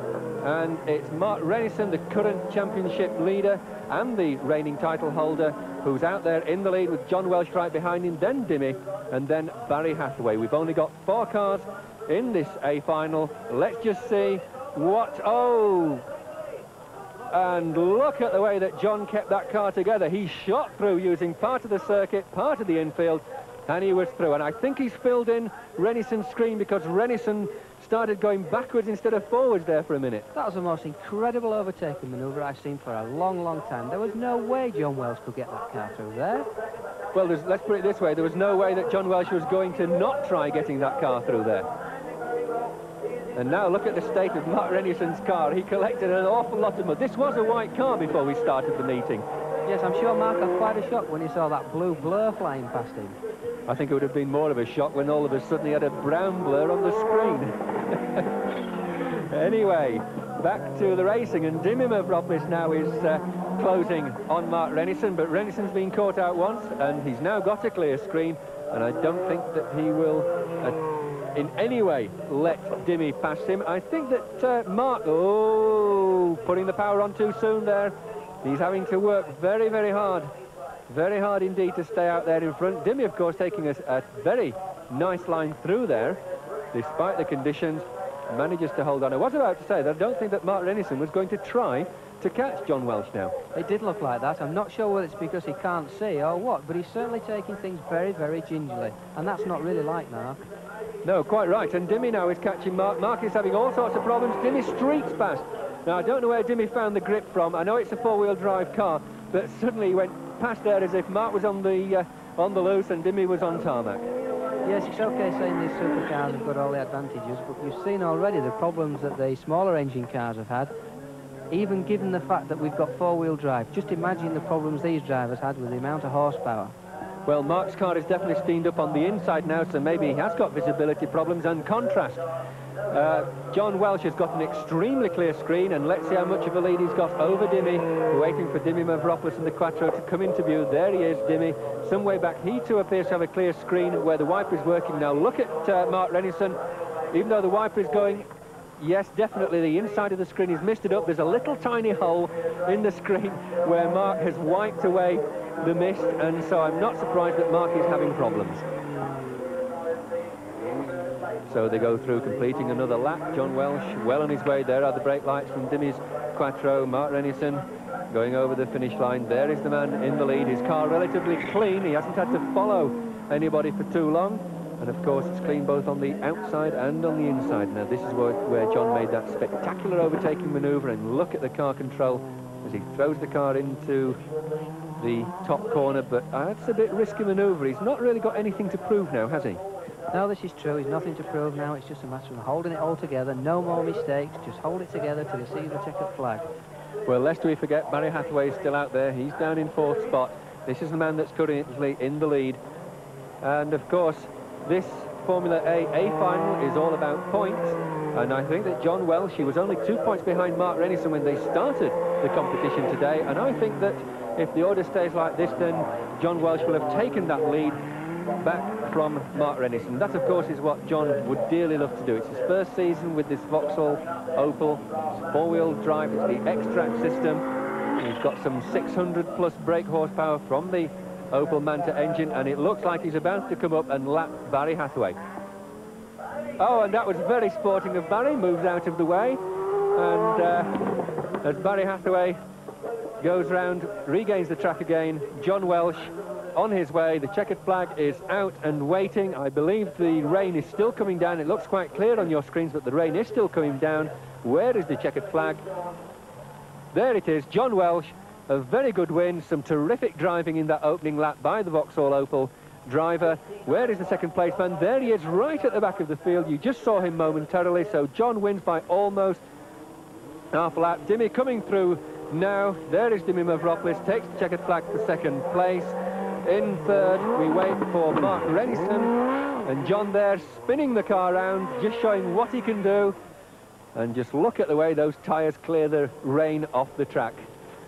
and it's Mark Rennison, the current championship leader and the reigning title holder, who's out there in the lead with John Welch right behind him, then Dimi, and then Barry Hathaway. We've only got four cars in this A final. Let's just see what, oh, and look at the way that John kept that car together. He shot through using part of the circuit, part of the infield, and he was through. And I think he's filled in Rennison's screen because Rennison started going backwards instead of forwards there for a minute. That was the most incredible overtaking manoeuvre I've seen for a long, long time. There was no way John Welch could get that car through there. Well, let's put it this way. There was no way that John Welch was going to not try getting that car through there. And now look at the state of Mark Rennison's car. He collected an awful lot of mud. This was a white car before we started the meeting. Yes, I'm sure Mark had quite a shock when he saw that blue blur flying past him. I think it would have been more of a shock when all of a sudden he had a brown blur on the screen. anyway, back to the racing, and Dimi Mavropoulos now is uh, closing on Mark Rennison, but Rennison's been caught out once, and he's now got a clear screen, and I don't think that he will uh, in any way let Dimi pass him. I think that uh, Mark, oh, putting the power on too soon there. He's having to work very, very hard very hard indeed to stay out there in front. Dimi, of course, taking a, a very nice line through there, despite the conditions, manages to hold on. I was about to say that I don't think that Mark Rennison was going to try to catch John Welch now. It did look like that. I'm not sure whether it's because he can't see or what, but he's certainly taking things very, very gingerly, and that's not really like Mark. No, quite right. And Dimi now is catching Mark. Mark is having all sorts of problems. Dimi streaks past. Now, I don't know where Dimi found the grip from. I know it's a four-wheel drive car, but suddenly he went past there as if Mark was on the uh, on the loose and Dimi was on tarmac. Yes, it's okay saying these supercars have got all the advantages, but you've seen already the problems that the smaller engine cars have had, even given the fact that we've got four-wheel drive. Just imagine the problems these drivers had with the amount of horsepower. Well, Mark's car is definitely steamed up on the inside now, so maybe he has got visibility problems and contrast. Uh, John Welch has got an extremely clear screen, and let's see how much of a lead he's got over Dimi. Waiting for Dimi Mavropoulos and the Quattro to come into view. There he is, Dimi, some way back. He too appears to have a clear screen where the wiper is working. Now look at uh, Mark Rennison. Even though the wiper is going Yes, definitely, the inside of the screen is misted up. There's a little tiny hole in the screen where Mark has wiped away the mist, and so I'm not surprised that Mark is having problems. So they go through completing another lap. John Welch well on his way. There are the brake lights from Dimi's Quattro. Mark Rennison going over the finish line. There is the man in the lead. His car relatively clean. He hasn't had to follow anybody for too long. And of course, it's clean both on the outside and on the inside. Now, this is where, where John made that spectacular overtaking manoeuvre. And look at the car control as he throws the car into the top corner. But ah, that's a bit risky manoeuvre. He's not really got anything to prove now, has he? No, this is true. He's nothing to prove now. It's just a matter of holding it all together. No more mistakes. Just hold it together to receive the checkered flag. Well, lest we forget, Barry Hathaway is still out there. He's down in fourth spot. This is the man that's currently in the lead. And, of course, this Formula A A final is all about points. And I think that John Welch, he was only two points behind Mark Rennison when they started the competition today. And I think that if the order stays like this, then John Welch will have taken that lead back from Mark Rennison. That, of course, is what John would dearly love to do. It's his first season with this Vauxhall Opel. four-wheel drive. It's the Xtrac system. He's got some 600-plus brake horsepower from the Opel Manta engine, and it looks like he's about to come up and lap Barry Hathaway. Oh, and that was very sporting of Barry, moves out of the way, and uh, as Barry Hathaway goes round, regains the track again, John Welch on his way. The checkered flag is out and waiting. I believe the rain is still coming down. It looks quite clear on your screens, but the rain is still coming down. Where is the checkered flag? There it is, John Welch. A very good win, some terrific driving in that opening lap by the Vauxhall Opel driver. Where is the second place man? There he is, right at the back of the field. You just saw him momentarily, so John wins by almost half a lap. Dimi coming through now. There is Dimi Mavropoulos, takes the checkered flag for second place. In third, we wait for Mark Rennison. And John there spinning the car around, just showing what he can do. And just look at the way those tyres clear the rain off the track.